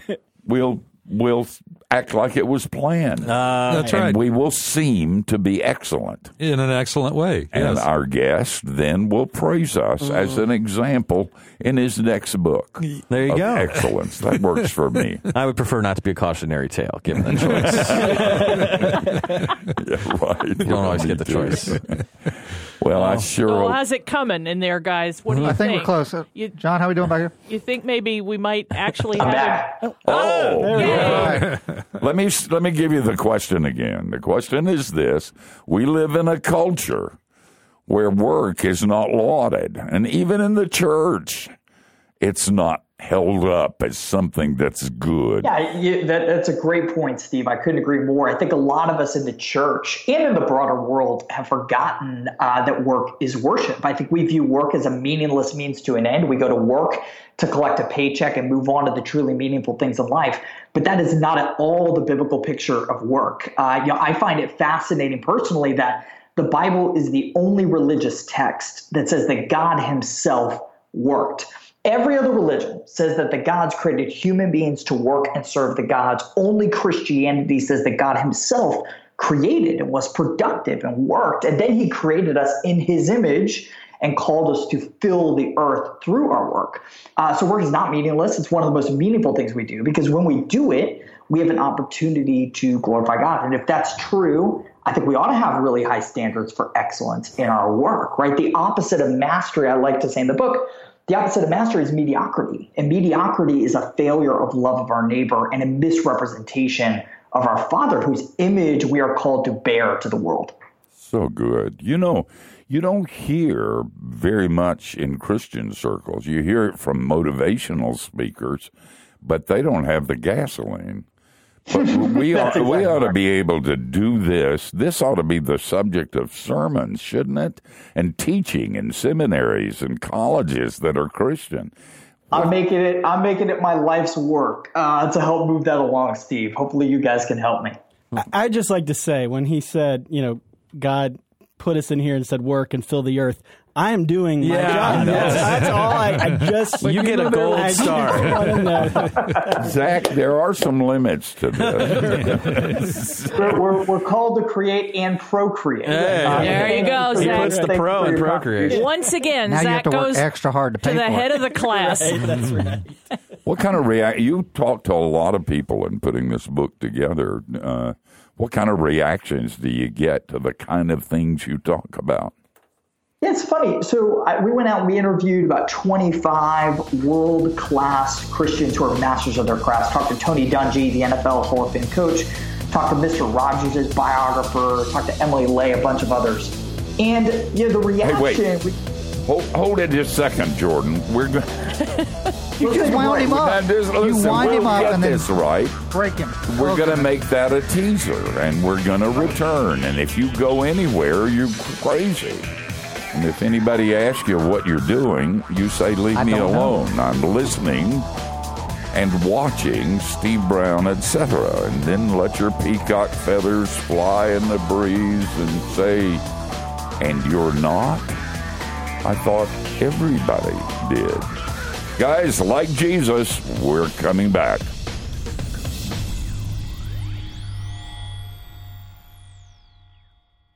we'll we'll act like it was planned. Uh, that's and right. we will seem to be excellent. in an excellent way. And yes. our guest then will praise us as mm. an example in his next book. There you go. Excellence. That works for me. I would prefer not to be a cautionary tale, given the choice. Yeah, right. You don't always get the choice. well, I sure Well, hope- how's it coming in there, guys? What do you think? I think think? we're close. Uh, You- John, how are we doing back here? You think maybe we might actually I'm have back. him? Oh, Yay. All right. let me let me give you the question again. The question is this: We live in a culture where work is not lauded, and even in the church, it's not held up as something that's good. Yeah, you, that, that's a great point, Steve. I couldn't agree more. I think a lot of us in the church and in the broader world have forgotten uh, that work is worship. I think we view work as a meaningless means to an end. We go to work to collect a paycheck and move on to the truly meaningful things in life. But that is not at all the biblical picture of work. Uh, you know, I find it fascinating personally that the Bible is the only religious text that says that God Himself worked. Every other religion says that the gods created human beings to work and serve the gods. Only Christianity says that God himself created and was productive and worked. And then he created us in his image and called us to fill the earth through our work. Uh, so work is not meaningless. It's one of the most meaningful things we do because when we do it, we have an opportunity to glorify God. And if that's true, I think we ought to have really high standards for excellence in our work, right? The opposite of mastery, I like to say in the book, the opposite of mastery is mediocrity. And mediocrity is a failure of love of our neighbor and a misrepresentation of our Father, whose image we are called to bear to the world. So good. You know, you don't hear very much in Christian circles. You hear it from motivational speakers, but they don't have the gasoline. But we ought, exactly we ought to be able to do this. This ought to be the subject of sermons, shouldn't it? And teaching in seminaries and colleges that are Christian. I'm making it. I'm making it my life's work uh, to help move that along, Steve. Hopefully, you guys can help me. I'd just like to say when he said, you know, God put us in here and said, work and fill the earth. I am doing my Yeah, job. That's, that's all. I, I just You get a gold I just star. Zach, there are some limits to this. We're, we're, we're called to create and procreate. Hey. Uh, There you go, Zach. you Puts the pro in your procreation. Once again, Now you have Zach to work goes extra hard to to pay the for head it. of the class. That's right. what kind of react? You talked to a lot of people in putting this book together. Uh, what kind of reactions do you get to the kind of things you talk about? Yeah, it's funny. So I, we went out and we interviewed about 25 world class Christians who are masters of their craft. Talked to Tony Dungy, the NFL Hall of Fame coach. Talked to Mr. Rogers, his biographer. Talked to Emily Ley, a bunch of others. And you know the reaction. wait. we- Hold, hold it just a second, Jordan. We're going. You just wound him up. You wind we'll him up get and then this right. break him. We're Okay. going to make that a teaser, and we're going to return. And if you go anywhere, you're crazy. And if anybody asks you what you're doing, you say, "Leave I me don't know. alone. I'm listening and watching Steve Brown, etc." And then let your peacock feathers fly in the breeze and say, "And you're not." I thought everybody did. Guys, like Jesus, we're coming back.